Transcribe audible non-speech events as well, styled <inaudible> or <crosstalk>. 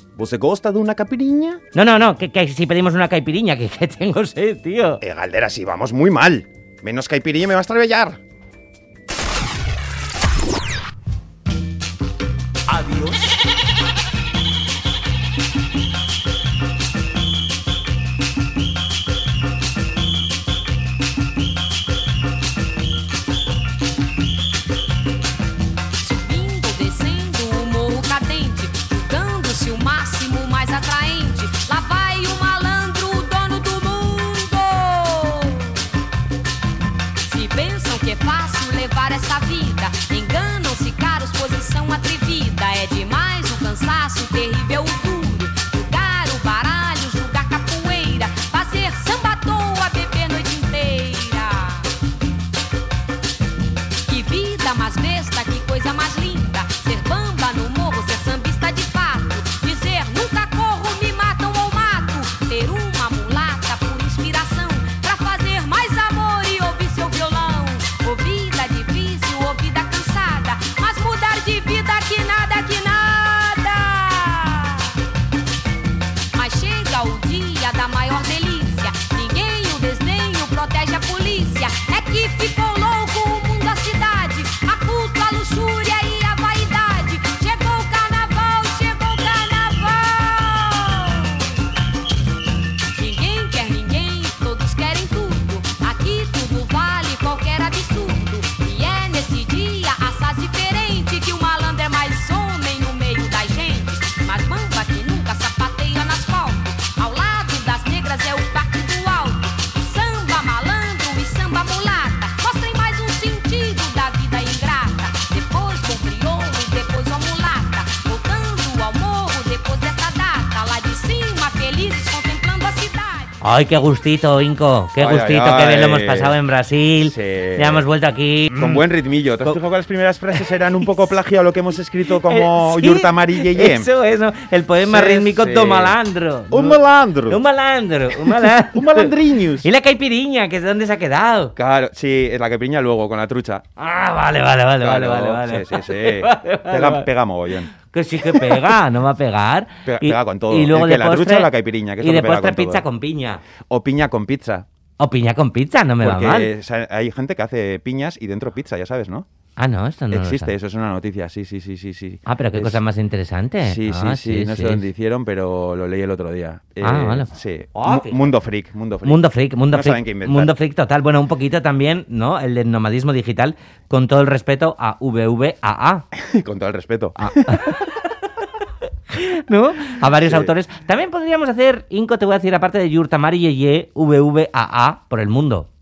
Você gosta de uma capirinha? No, no, no, que, que si pedimos una caipiriña, que, que tengo sed, tío. Eh, Galder, si vamos muy mal. Menos caipirinha me vas a atropellar. Adiós, é nessa vida. Enganam-se caros, posição atrevida. É demais o cansaço, terrível o duro. Jogar o baralho, jogar capoeira. Fazer samba à toa, beber noite inteira. Que vida mais besta, que coisa mais linda. Ser bamba no morro, ser sambista de fato. Dizer nunca corro, me matam ou mato. Ter uma mulata por inspiração. Pra fazer mais amor e ouvir seu violão. Ou vida difícil, ou vida cansada. Mas mudar de vida que nada, que nada. Mas chega o dia da maior delícia. Ninguém o desdenho protege a polícia. É que ficou louco o mundo, a cidade. A culpa, a luxúria e a vaidade. Chegou o carnaval, chegou o carnaval. Ninguém quer ninguém, todos querem tudo. Aqui tudo vale qualquer absurdo. E é nesse dia assaz diferente que o malandro é mais homem no meio das gentes. Mas bamba que nunca sapateia no asfalto. Ao lado das negras é o parque do alto. Samba malandro e samba mulata. Mostrem mais um sentido da vida ingrata. Depois com crioulo, depois com a mulata. Voltando ao morro depois dessa data. Lá de cima, felizes contemplando a cidade. Ay, qué gustito, Inco. Qué Ay, gustito, ay, qué bien lo ay. hemos pasado en Brasil. Sí. Ya hemos vuelto aquí. Mm. Mm. Con buen ritmillo. ¿Te has Con- fijado que las primeras frases eran un poco plagio a lo que hemos escrito como Eh, sí, Yurta Amarilla y Yem? Eso, eso. El poema Sí, rítmico sí. do malandro. Un malandro. Un malandro. Un malandro. <laughs> Un malandriños. Y la caipiriña, que es donde se ha quedado. Claro, sí, es la que piña luego con la trucha. Ah, vale, vale, vale, Claro, vale, vale, vale. Sí, sí, sí. <laughs> Vale, <laughs> vale, pega, vale. pega mogollón. Que sí que pega, no va a pegar. Pega- pega con todo. Y luego Es de que la postre- trucha o la caipiriña, que eso Y no de pega postre con todo. pizza con piña. O piña con pizza. O piña con pizza, no me porque va mal. o sea, hay gente que hace piñas y dentro pizza, ya sabes, ¿no? Ah, no, esto no lo Existe, sabía. eso es una noticia, sí, sí, sí, sí, sí. Ah, pero qué Es- cosa más interesante. Sí, sí, Ah, sí, no sé dónde hicieron, pero lo leí el otro día. Eh, Ah, vale. Sí. Ah, Mu- fíjate. mundo freak, mundo freak. Mundo freak, mundo No freak. saben qué inventar. mundo freak total. Bueno, un poquito también, ¿no? El del nomadismo digital, con todo el respeto a VVAA, <laughs> Con todo el respeto. <laughs> Ah. ¿no? A varios Sí. autores. También podríamos hacer, Inco, te voy a decir, aparte de Yurta Mari Yeye, VVAA por el mundo.